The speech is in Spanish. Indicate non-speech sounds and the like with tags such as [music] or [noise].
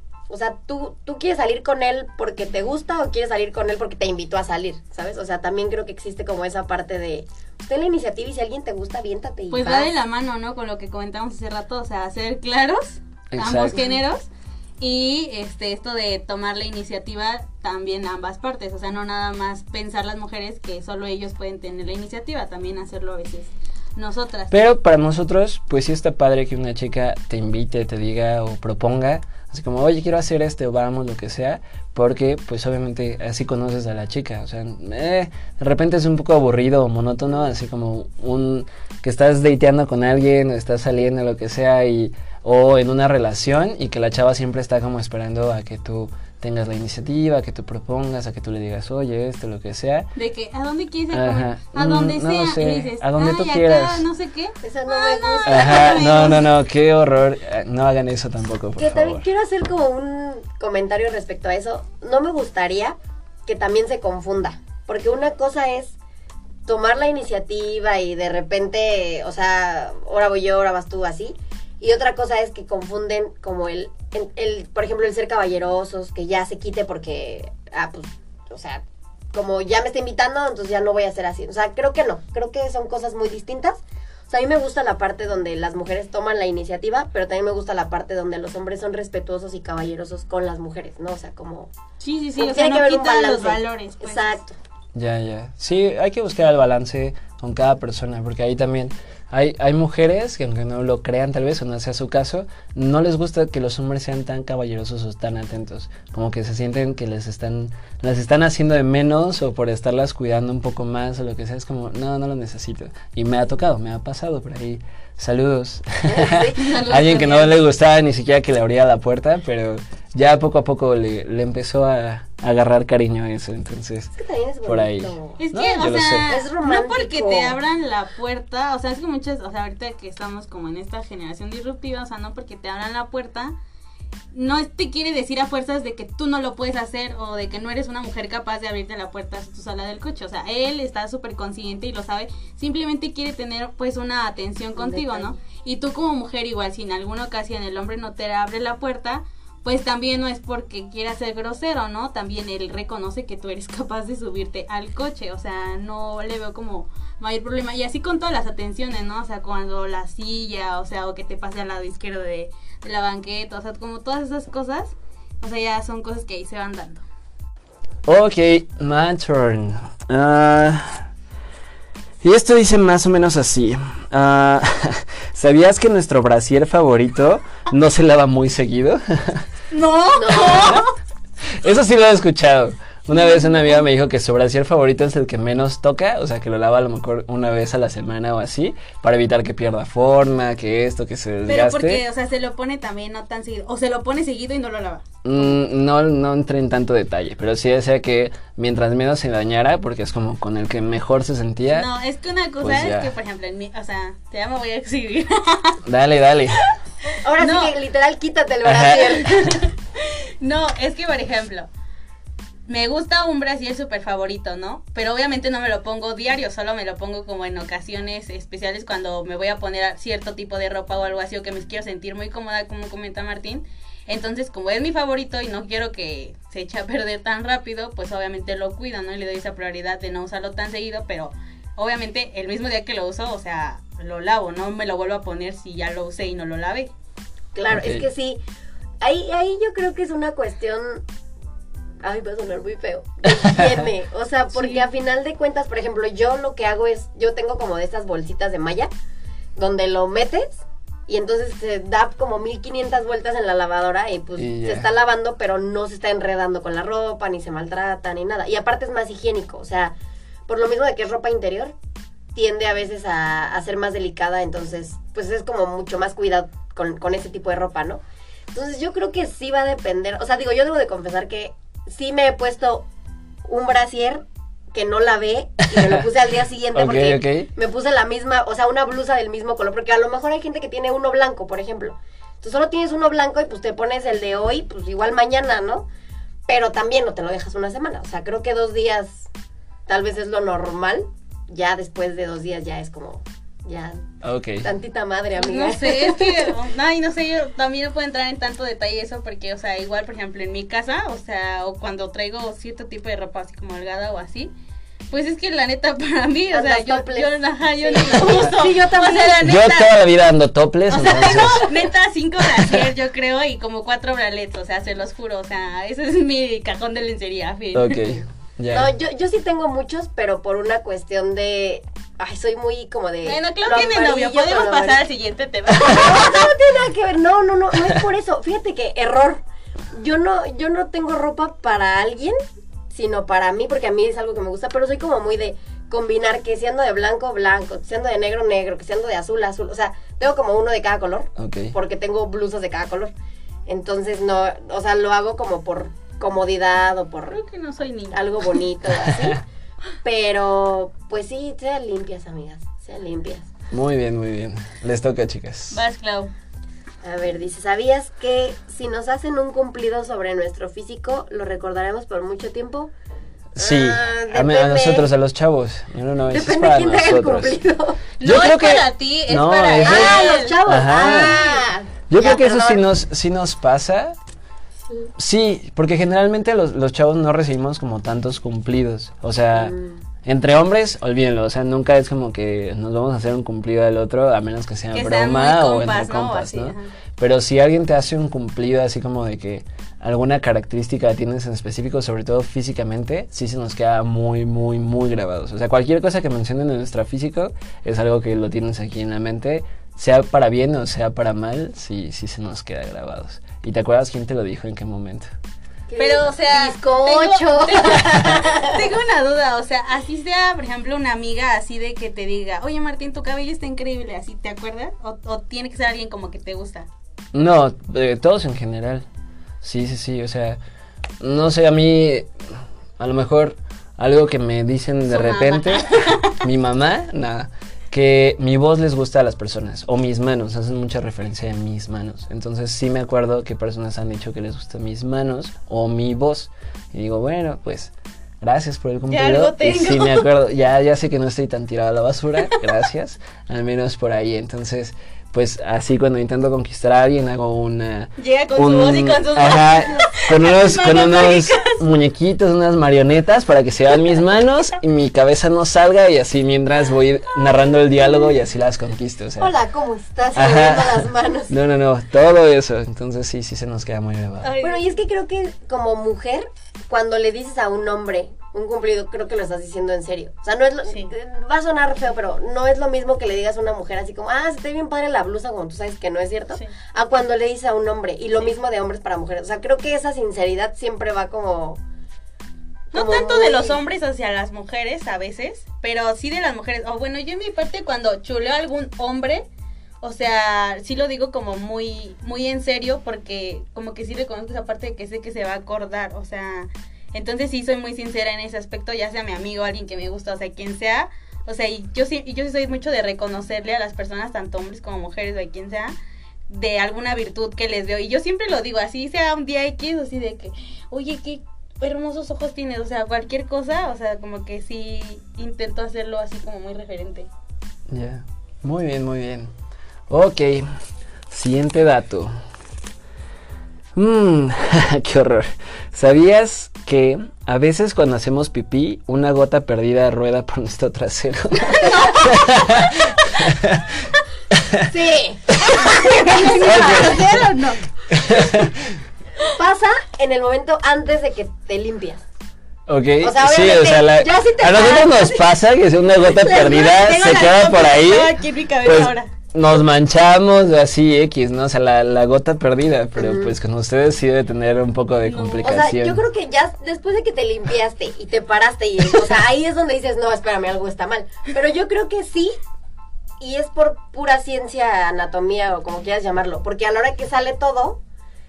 O sea, ¿tú, ¿tú quieres salir con él porque te gusta o quieres salir con él porque te invitó a salir? ¿Sabes? O sea, también creo que existe como esa parte de, usted la iniciativa y si alguien te gusta, aviéntate y Pues va de la mano, ¿no? Con lo que comentamos hace rato, o sea, ser claros, ambos géneros. Y este esto de tomar la iniciativa también ambas partes, o sea, no nada más pensar las mujeres que solo ellos pueden tener la iniciativa, también hacerlo a veces nosotras. Pero para nosotros, pues sí está padre que una chica te invite, te diga o proponga, así como, oye, quiero hacer esto, vamos, lo que sea, porque pues obviamente así conoces a la chica, o sea, eh, de repente es un poco aburrido o monótono, así como un que estás dateando con alguien o estás saliendo, lo que sea, y o en una relación y que la chava siempre está como esperando a que tú tengas la iniciativa, que tú propongas, a que tú le digas, oye, esto, lo que sea. De que, ¿a dónde quieres ir? Ajá. A donde Mm, no sea. sé, y dices, a donde "Ay, tú acá, quieras". no sé qué. Esa no Ah, me no, gusta. Ajá, no, no, no, qué horror. Eh, No hagan eso tampoco, por Que también quiero hacer como un comentario respecto a eso. No me gustaría que también se confunda. Porque una cosa es tomar la iniciativa y de repente, o sea, ahora voy yo, ahora vas tú, así. Y otra cosa es que confunden como el, el, el, por ejemplo, el ser caballerosos, que ya se quite porque, ah, pues, o sea, como ya me está invitando, entonces ya no voy a ser así. O sea, creo que no, creo que son cosas muy distintas. O sea, a mí me gusta la parte donde las mujeres toman la iniciativa, pero también me gusta la parte donde los hombres son respetuosos y caballerosos con las mujeres, ¿no? O sea, como... Sí, sí, sí. O sea, que no haber un quita los balance. valores. Pues. Exacto. Ya, ya. Sí, hay que buscar el balance con cada persona, porque ahí también hay, hay mujeres que aunque no lo crean tal vez o no sea su caso, no les gusta que los hombres sean tan caballerosos o tan atentos, como que se sienten que les están, las están haciendo de menos o por estarlas cuidando un poco más o lo que sea, es como, no, no lo necesito. Y me ha tocado, me ha pasado por ahí. Saludos. [laughs] [laughs] Saludos Alguien que no le gustaba ni siquiera que le abriera la puerta, pero ya poco a poco le, le empezó a, a agarrar cariño a eso, entonces... Es que también es bonito. Por ahí. Es No, que, o sea. Es no romántico. porque te abran la puerta, o sea, es que muchas, o sea, ahorita que estamos como en esta generación disruptiva, o sea, no porque te abran la puerta, no te quiere decir a fuerzas de que tú no lo puedes hacer o de que no eres una mujer capaz de abrirte la puerta a tu sala del coche. O sea, él está súper consciente y lo sabe. Simplemente quiere tener pues una atención contigo, ¿no? Y tú como mujer igual, si en alguna ocasión el hombre no te abre la puerta, pues también no es porque quiera ser grosero, ¿no? También él reconoce que tú eres capaz de subirte al coche, o sea, no le veo como mayor problema. Y así con todas las atenciones, ¿no? O sea, cuando la silla, o sea, o que te pase al lado izquierdo de, de la banqueta, o sea, como todas esas cosas, o sea, ya son cosas que ahí se van dando. Ok, my turn. Ah, y esto dice más o menos así. Ah, [laughs] ¿Sabías que nuestro brasier favorito no se lava muy seguido? [laughs] ¡No! No. Eso sí lo he escuchado. Una vez una amiga me dijo que su brasier favorito es el que menos toca, o sea, que lo lava a lo mejor una vez a la semana o así, para evitar que pierda forma, que esto, que se Pero desgaste. porque, o sea, se lo pone también no tan seguido, o se lo pone seguido y no lo lava. Mm, no, no entré en tanto detalle, pero sí decía que mientras menos se dañara, porque es como con el que mejor se sentía. No, es que una cosa Pues es ya. que, por ejemplo, en mi, o sea, te ya me voy a exhibir. [laughs] Dale, dale. Ahora No. sí que literal quítate el brasier. [laughs] No, es que, por ejemplo, me gusta un brasier súper favorito, ¿no? Pero obviamente no me lo pongo diario, solo me lo pongo como en ocasiones especiales cuando me voy a poner cierto tipo de ropa o algo así o que me quiero sentir muy cómoda, como comenta Martín. Entonces, como es mi favorito y no quiero que se eche a perder tan rápido, pues obviamente lo cuido, ¿no? Y le doy esa prioridad de no usarlo tan seguido, pero obviamente el mismo día que lo uso, o sea, lo lavo, no me lo vuelvo a poner si ya lo usé y no lo lavé. Claro, es que sí. Ahí, ahí yo creo que es una cuestión. Ay, va a sonar muy feo. [laughs] de higiene. O sea, porque Sí. a final de cuentas, por ejemplo, yo lo que hago es. Yo tengo como de estas bolsitas de malla. Donde lo metes. Y entonces se da como 1500 vueltas en la lavadora. Y pues Y se está lavando, pero no se está enredando con la ropa. Ni se maltrata, ni nada. Y aparte es más higiénico. O sea, por lo mismo de que es ropa interior. Tiende a veces a, a ser más delicada. Entonces, pues es como mucho más cuidado con, con ese tipo de ropa, ¿no? Entonces yo creo que sí va a depender, o sea, digo, yo debo de confesar que sí me he puesto un brasier que no lavé y me lo puse al día siguiente [laughs] porque me puse la misma, o sea, una blusa del mismo color, porque a lo mejor hay gente que tiene uno blanco, por ejemplo. Tú solo tienes uno blanco y pues te pones el de hoy, pues igual mañana, ¿no? Pero también no te lo dejas una semana, o sea, creo que dos días tal vez es lo normal, ya después de dos días ya es como, ya, Tantita madre, amiga. No sé, es que, [laughs] ay, no sé, yo también no puedo entrar en tanto detalle eso porque, o sea, igual, por ejemplo, en mi casa, o sea, o cuando traigo cierto tipo de ropa así como holgada o así, pues es que la neta [laughs] para mí, o sea, yo, yo, ajá, yo Sí. ni lo uso. Sí, yo también. O sea, la Yo neta, toda la vida ando topless, o sea, tengo neta cinco brasier, yo creo, y como cuatro bralets, o sea, se los juro, o sea, ese es mi cajón de lencería, fin. Ok, No, yo, yo sí tengo muchos, pero por una cuestión de... ay, soy muy como de. Bueno, Clau lo tiene novio, podemos pasar al siguiente [laughs] tema. No, no tiene nada que ver. No, no, no, no es por eso. Fíjate que error. Yo no, yo no tengo ropa para alguien, sino para mí, porque a mí es algo que me gusta, pero soy como muy de combinar que si ando de blanco, blanco, que si ando de negro, negro, que si ando de azul, azul. O sea, tengo como uno de cada color, Ok. porque tengo blusas de cada color. Entonces, no, o sea, lo hago como por comodidad o por Creo que no soy niña. algo bonito, así. [laughs] Pero, pues sí, sean limpias, amigas, sean limpias. Muy bien, muy bien. Les toca, chicas. Vas, Clau. A ver, dice, ¿sabías que si nos hacen un cumplido sobre nuestro físico, lo recordaremos por mucho tiempo? Sí, Ah, a, a nosotros, a los chavos. No, no, es para de quién te haga el nosotros. cumplido. Yo no creo es que- para ti, es No, para él. Ah, los chavos. Ajá. Ah, Yo ya, creo que eso sí perdón. nos, sí nos pasa. Sí, porque generalmente los, los chavos no recibimos como tantos cumplidos. O sea, Mm. entre hombres, olvídenlo. O sea, nunca es como que nos vamos a hacer un cumplido al otro, a menos que sea Que broma o compas, entre ¿no? compas, Así, ¿no? Pero si alguien te hace un cumplido así como de que alguna característica tienes en específico, sobre todo físicamente, sí se nos queda muy, muy, muy grabados. O sea, cualquier cosa que mencionen en nuestro físico es algo que lo tienes aquí en la mente, sea para bien o sea para mal, sí, sí se nos queda grabados. ¿Y te acuerdas quién te lo dijo en qué momento? Pero, o sea. Tengo, [laughs] tengo una duda, o sea, así sea, por ejemplo, una amiga así de que te diga, oye Martín, tu cabello está increíble, así, ¿te acuerdas? O, o tiene que ser alguien como que te gusta. No, eh, todos en general. Sí, sí, sí, o sea, no sé, a mí, a lo mejor algo que me dicen de Su mamá. repente, [laughs] mi mamá, nada, que mi voz les gusta a las personas, o mis manos, hacen mucha referencia a mis manos. Entonces sí me acuerdo que personas han dicho que les gustan mis manos o mi voz. Y digo, bueno, pues gracias por el cumplido. algo Y tengo. sí me acuerdo, ya, ya sé que no estoy tan tirado a la basura, [laughs] gracias, al menos por ahí. Entonces, pues así cuando intento conquistar a alguien hago una... Llega con su voz y con sus ajá, manos. [laughs] con unos, con unos muñequitos, unas marionetas para que se vean mis manos y mi cabeza no salga y así mientras voy narrando el diálogo y así las conquisto. O sea, Hola, ¿cómo estás? Ajá. Moviendo las manos. No, no, no, todo eso. Entonces sí, sí se nos queda muy grabado. Ay, Bueno, y es que creo que como mujer, cuando le dices a un hombre un cumplido, creo que lo estás diciendo en serio. O sea, no es lo, Sí. va a sonar feo, pero no es lo mismo que le digas a una mujer así como, ah, se te ve bien padre la blusa, como tú sabes que no es cierto, Sí. a cuando le dices a un hombre. Y lo mismo de hombres para mujeres. O sea, creo que esa sinceridad siempre va como... No como tanto de los hombres hacia las mujeres a veces, pero sí de las mujeres. O bueno, yo en mi parte cuando chuleo a algún hombre, o sea, sí lo digo como muy muy en serio porque como que sí reconozco esa parte de que sé que se va a acordar, o sea, entonces sí soy muy sincera en ese aspecto, ya sea mi amigo, alguien que me gusta, o sea, quien sea. O sea, y yo sí yo sí soy mucho de reconocerle a las personas, tanto hombres como mujeres, o a quien sea, de alguna virtud que les veo. Y yo siempre lo digo, así sea un día X, así de que, oye, qué hermosos ojos tienes, o sea, cualquier cosa, o sea, como que sí intento hacerlo así como muy referente. Ya. Muy bien, muy bien. Ok. Siguiente dato. Mmm, [laughs] qué horror. ¿Sabías que a veces cuando hacemos pipí, una gota perdida rueda por nuestro trasero? [laughs] Sí. ¿Hacer o no? Pasa en el momento antes de que te limpias. Ok, O sea, sí, o sea, la- te a nosotros nos pasa que si una gota [laughs] perdida se queda por ahí, pues ahora. Nos manchamos así X, ¿no? O sea, la, la gota perdida, pero pues con ustedes sí debe tener un poco de No. O complicación. sea, yo creo que ya después de que te limpiaste y te paraste y, o sea, ahí es donde dices, no, espérame, algo está mal. Pero yo creo que sí, y es por pura ciencia, anatomía o como quieras llamarlo, porque a la hora que sale todo,